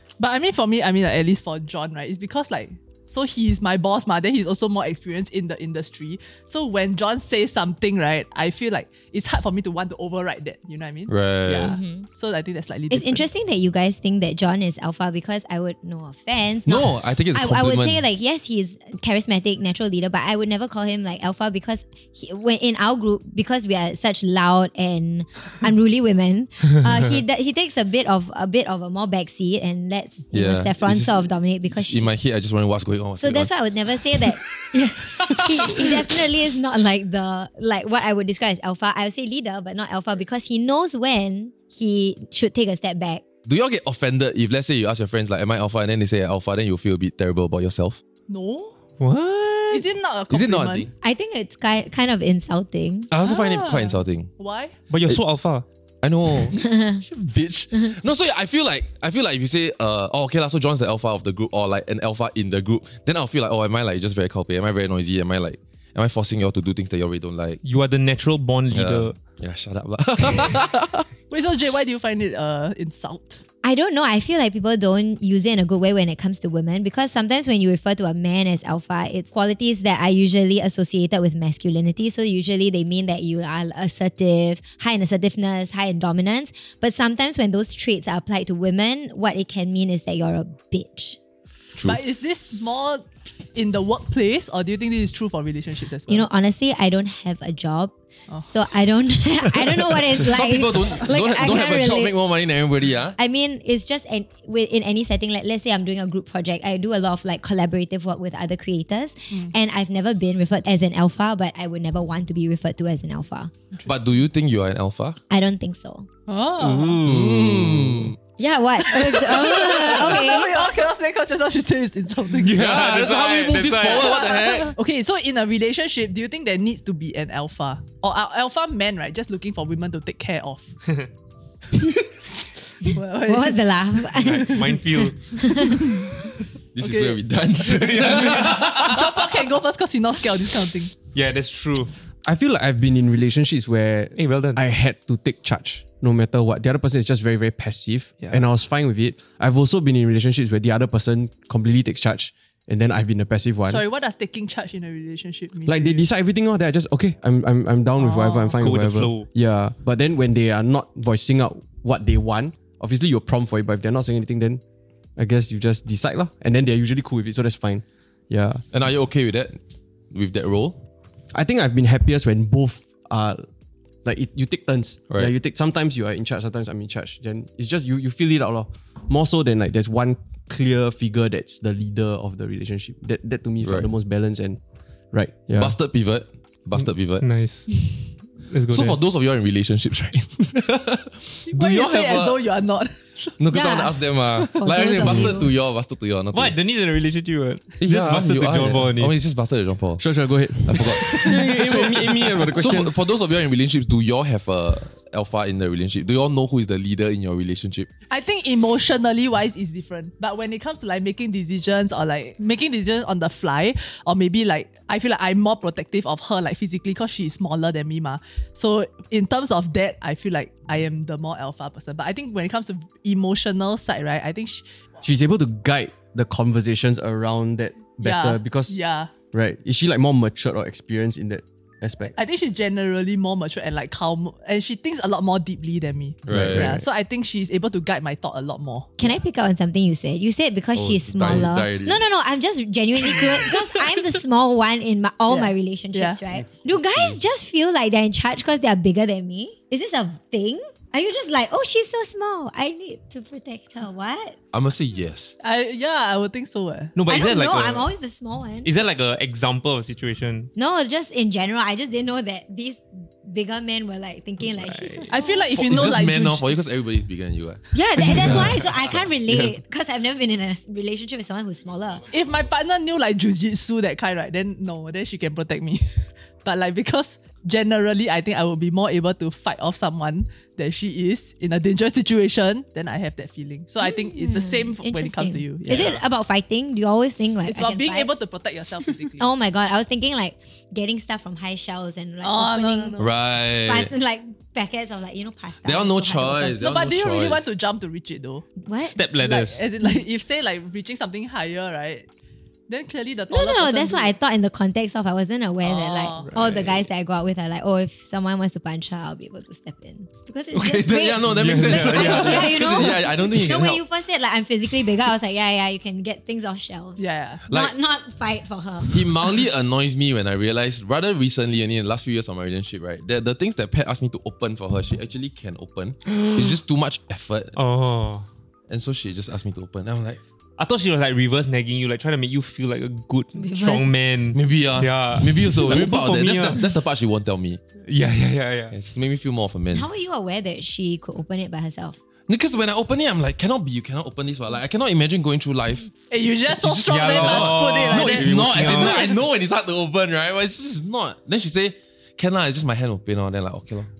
But I mean, for me, I mean, like, at least for John, right? It's because like, so he's my boss, ma. Then he's also more experienced in the industry. So when John says something, right, I feel like it's hard for me to want to override that. You know what I mean? Right. Yeah. So I think that's slightly. Mm-hmm. It's different. interesting that you guys think that John is alpha because I would, no offense. not- No, I think it's a I, I compliment. would say like yes, he's charismatic, natural leader, but I would never call him like alpha because he, when in our group, because we are such loud and unruly women, uh, he he takes a bit of a bit of a more backseat and lets you know, Yeah. Saffron It's just- sort of dominate because in my head, I just wonder what's going going on. what's So going that's on. why I would never say that. yeah, he, he definitely is not like the like what I would describe as alpha. I would say leader, but not alpha because he knows when he should take a step back. Do y'all get offended if, let's say, you ask your friends, like, am I alpha? And then they say alpha, then you feel a bit terrible about yourself? No? What? Is it not a Is compliment? it not a thing? I think it's ki- kind of insulting. I also find it Ah. quite insulting. Why? But you're so alpha. I know. Bitch. No, so I feel like I feel like if you say uh oh okay lah, so John's the alpha of the group or like an alpha in the group, then I'll feel like, oh am I like just very culpy? Am I very noisy? Am I like am I forcing y'all to do things that you already don't like? You are the natural born leader. Yeah, shut up. lah. Wait, so Jay, why do you find it uh insult? I don't know. I feel like people don't use it in a good way when it comes to women because sometimes when you refer to a man as alpha, it's qualities that are usually associated with masculinity. So usually they mean that you are assertive, high in assertiveness, high in dominance. But sometimes when those traits are applied to women, what it can mean is that you're a bitch. But is this more in the workplace or do you think this is true for relationships as well? You know, honestly, I don't have a job. So I don't I don't know what it's like. Oh. Some people don't Like, don't, I don't can't have a job, relate. make more money than everybody, ah. I mean, it's just an, wi- in any setting. Like, let's say I'm doing a group project. I do a lot of like collaborative work with other creators, and I've never been referred as an alpha, but I would never want to be referred to as an alpha. But do you think you are an alpha? I don't think so. oh. Yeah, what? Oh, okay. We all cannot say cause just now she said it's insulting. Yeah, Ah, that's so how why- we move that's this why. forward? What the heck? Okay, so in a relationship, do you think there needs to be an alpha? Or are alpha men, right, just looking for women to take care of? Well, What was the laugh? Like, minefield. This Okay. is where we dance. Papa can go first because he's not scared of this kind of thing. Yeah, that's true. I feel like I've been in relationships where Hey, well done. I had to take charge no matter what. The other person is just very, very passive. Yeah. And I was fine with it. I've also been in relationships where the other person completely takes charge and then I've been the passive one. Sorry, what does taking charge in a relationship mean? Like they decide everything, oh, they're just okay, I'm I'm I'm down with whatever, I'm fine Go with with the whatever. flow. Yeah. But then when they are not voicing out what they want, obviously you're prompt for it, but if they're not saying anything, then I guess you just decide lah. And then they're usually cool with it, so that's fine. Yeah. and are you okay with that? With that role? I think I've been happiest when both are like it, you take turns. Right. Yeah, you take sometimes you are in charge, sometimes I'm in charge. Then it's just you you feel it out lor. More so than like there's one clear figure that's the leader of the relationship. That that to me felt Right. the most balanced and right. Yeah. Bastard pivot. Bastard pivot. Nice. Let's go. So there. for those of you who are in relationships, right? Why do you y'all say have as a- though you are not? No, Yeah. because I want to ask them. Uh, like, those I mean, of bastard you. to y'all, bastard to y'all. Not to what? Denise in a relationship. What? Yeah, just bastard you to are John there. Paul only. Oh, it's just bastard to John Paul. Sure, sure, go ahead. I forgot. so, me, me about the so for, for those of you who are in relationships, do y'all have a alpha in the relationship? Do y'all know who is the leader in your relationship? I think emotionally wise is different. But when it comes to like making decisions or like making decisions on the fly, or maybe like I feel like I'm more protective of her like physically because she's smaller than me, ma. So in terms of that, I feel like I am the more alpha person. But I think when it comes to emotional side, right, I think she, She's able to guide the conversations around that better yeah, because yeah, right. Is she like more matured or experienced in that aspect? I think she's generally more mature and like calm, and she thinks a lot more deeply than me. Right, Yeah. right. So I think she's able to guide my thought a lot more. Can I pick up on something you said? You said because Oh, she's die- die smaller. already. no, no, no. I'm just genuinely curious because I'm the small one in my, all Yeah. my relationships, Yeah. right? Do Mm. guys just feel like they're in charge because they're bigger than me? Is this a thing? Are you just like, oh, she's so small. I need to protect her. What? I must say yes. I yeah, I would think so. Eh. no, but I is don't that like know. a, i I'm always the small one. is that like a example of a situation? no, just in general. I just didn't know that these bigger men were like thinking like she's so small. I feel like if For- you it's know just like men Juj- off for you because everybody's bigger than you. ah. yeah, that, that's why. So I can't relate because I've never been in a s- relationship with someone who's smaller. if my partner knew like jujitsu that kind, right, then no, then she can protect me. but like because generally I think I would be more able to fight off someone that she is in a dangerous situation, then I have that feeling. So I think it's the same f- when it comes to you. Hmm, Interesting. Yeah. Is it about fighting? Do you always think like it's I about can being fight? able to protect yourself physically. Oh my god! I was thinking like getting stuff from high shelves and like Oh, no, opening no, Right. pas- like packets of like you know pasta. They all It's no so hard to choice. open. They No, all but no do you really choice. want to jump to reach it though? What? Step Like, ladders. as in like if say like reaching something higher, right? Then clearly the no, taller no, no. person That's what will- I thought in the context of. I wasn't aware that Oh. like all the guys that I go out with are like, oh, if someone wants to punch her, I'll be able to step in because it's Okay, just then- way- yeah, no, that makes sense. Like, Yeah, yeah, yeah. you know. Yeah, I don't think you no, can when help. you first said like I'm physically bigger, I was like, yeah, yeah, you can get things off shelves. yeah. Like- not not fight for her. it mildly annoys me when I realize, rather recently, and in the last few years of my relationship, right, that the things that Pat asked me to open for her, she actually can open. it's just too much effort. Oh. And so she just asked me to open. And I'm like, I thought she was like reverse nagging you, like trying to make you feel like a good Reverse- strong man. Maybe uh, Yeah. Maybe also. Like, Maybe open part for of that. me, That's, ah. the, that's the part she won't tell me. Yeah, yeah, yeah, yeah. Yeah, just make me feel more of a man. How were you aware that she could open it by herself? Because when I open it, I'm like, cannot be. You cannot open this. But like, I cannot imagine going through life. Hey, you just so strong, yeah, then lor. must put it like no, then- it's that. not. As in, Working no, out. I know when it's hard to open, right? But it's just not. Then she say, can lah, It's just my hand will pain. Oh, then like, okay lah.